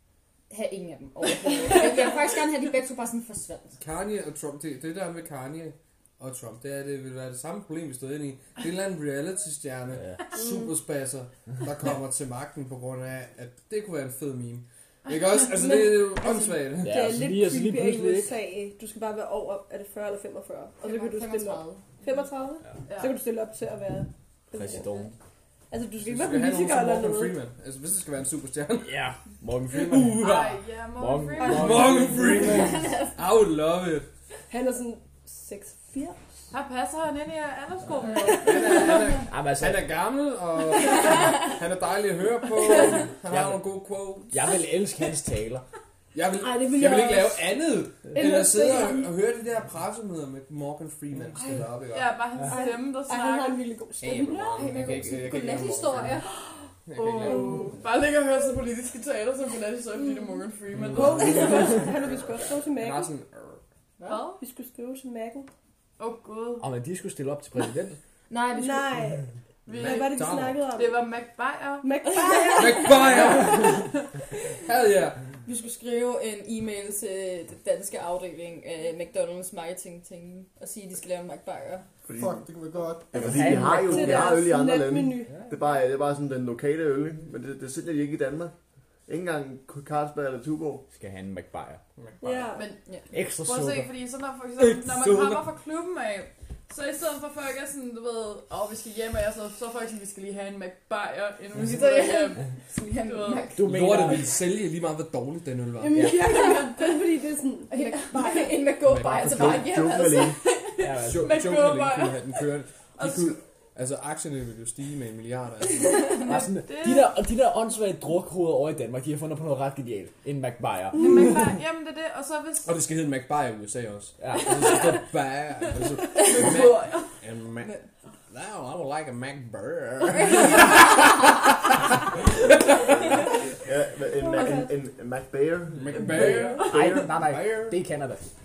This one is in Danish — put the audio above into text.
have ingen af dem overhovedet. Jeg vil faktisk gerne have de begge to bare sådan forsvandt. Kanye og Trump, det, det der med Kanye og Trump, det er, det vil være det samme problem, vi stod ind i. Det er en eller anden reality-stjerne, Ja. superspasser, der kommer til magten på grund af, at det kunne være en fed meme. Ikke også? Altså, det, det er jo åndssvagt. Ja, det er altså, lidt lige- altså, lige creepy i pludselig ikke. USA. Du skal bare være over, er det 40 eller 45? Og så kan du stille op. 35. 35? Ja. Så kan du stille op til at være Præsident. Altså, du skal Du ikke være skal have nogen politiker som eller Morgan noget. Freeman. Altså, hvis det skal være en superstjerne. Ja, Morgan Freeman. Uh. Ej, ja, Morgan Morgan, Freeman. Morgan Freeman! I would love it. Han er sådan 6-4. Her passer han ind i aldersgruppen. Han er, han er, Jamen, altså, han er gammel, og han er dejlig at høre på. Han har nogle gode quotes. jeg vil elske hans taler. Jeg vil, Ej, det jeg, vil vil jeg ikke lave andet, end Eller at sidde se og, ham. og høre de der pressemøder med Morgan Freeman. Skal op, ikke? Ja, bare hans stemme, der Ej, han har snakker. en vildt god Ja, jeg stemme. vil meget- jeg kan ikke- jeg kan ikke lave Godnat-historier. Morgan Freeman. Jeg kan ikke lave Oh. Bare ligge og høre sig politiske taler, som kan lade så fordi det er Morgan Freeman. Mm. Hov, han vil skrive skrive til Han har Mac'en. sådan... Hvad? Vi skulle skrive til Mac'en. Åh oh, gud. Og men de skulle stille op til præsident. Nej, vi skulle... Nej, Vi, hvad var det, vi McDonald. snakkede om? det var Mac Bayer. Mac McBuyer! Hell yeah! Vi skulle skrive en e-mail til den danske afdeling af McDonald's marketing-ting og sige, at de skal lave en McBayer. Fordi, Fuck, det kunne være godt. Altså, ja, fordi de har jo til de har øl i andre deres lande. natmenu. Det er bare, det er bare sådan den lokale øl, ikke? men det, det sælger de ikke i Danmark. Ikke engang Carlsberg eller Tuborg. Skal han en McBuyer. Ja, Men Ja. Ekstra prøv at se, sukker. fordi så når, for eksempel, når man kommer fra klubben af, så i stedet for folk er sådan, du ved, åh, oh, vi skal hjem, og jeg så, så er folk sådan, vi skal lige have en Mac Bayer, inden Mm. vi skal hjem. Sådan her Du ved. med Du Lortet ville sælge lige meget, hvor dårligt den øl var. Jamen, ja. det er fordi, det er sådan... McBayer. En McBayer til bare hjem, Joken altså. alene. Ja, altså. Jo- Men Joken alene Burger. kunne have den kørende. Og De kunne, altså, aktierne ville jo stige med en milliard. Altså. Bare sådan, de der, og de der åndssvage drukhoveder over i Danmark, de har fundet på noget ret genialt. En McBuyer. Det er Mac Bayer. Jamen, det er det, og så hvis... Og det skal hedde McBuyer i USA også. Ja. Altså, det er bare... Altså, Bayer. en Mac... Now I would like a McBurger. Ja, men en, en, en, en Mac Bayer. McBayer. Ej, nej, nej. Bayer. Det er Canada.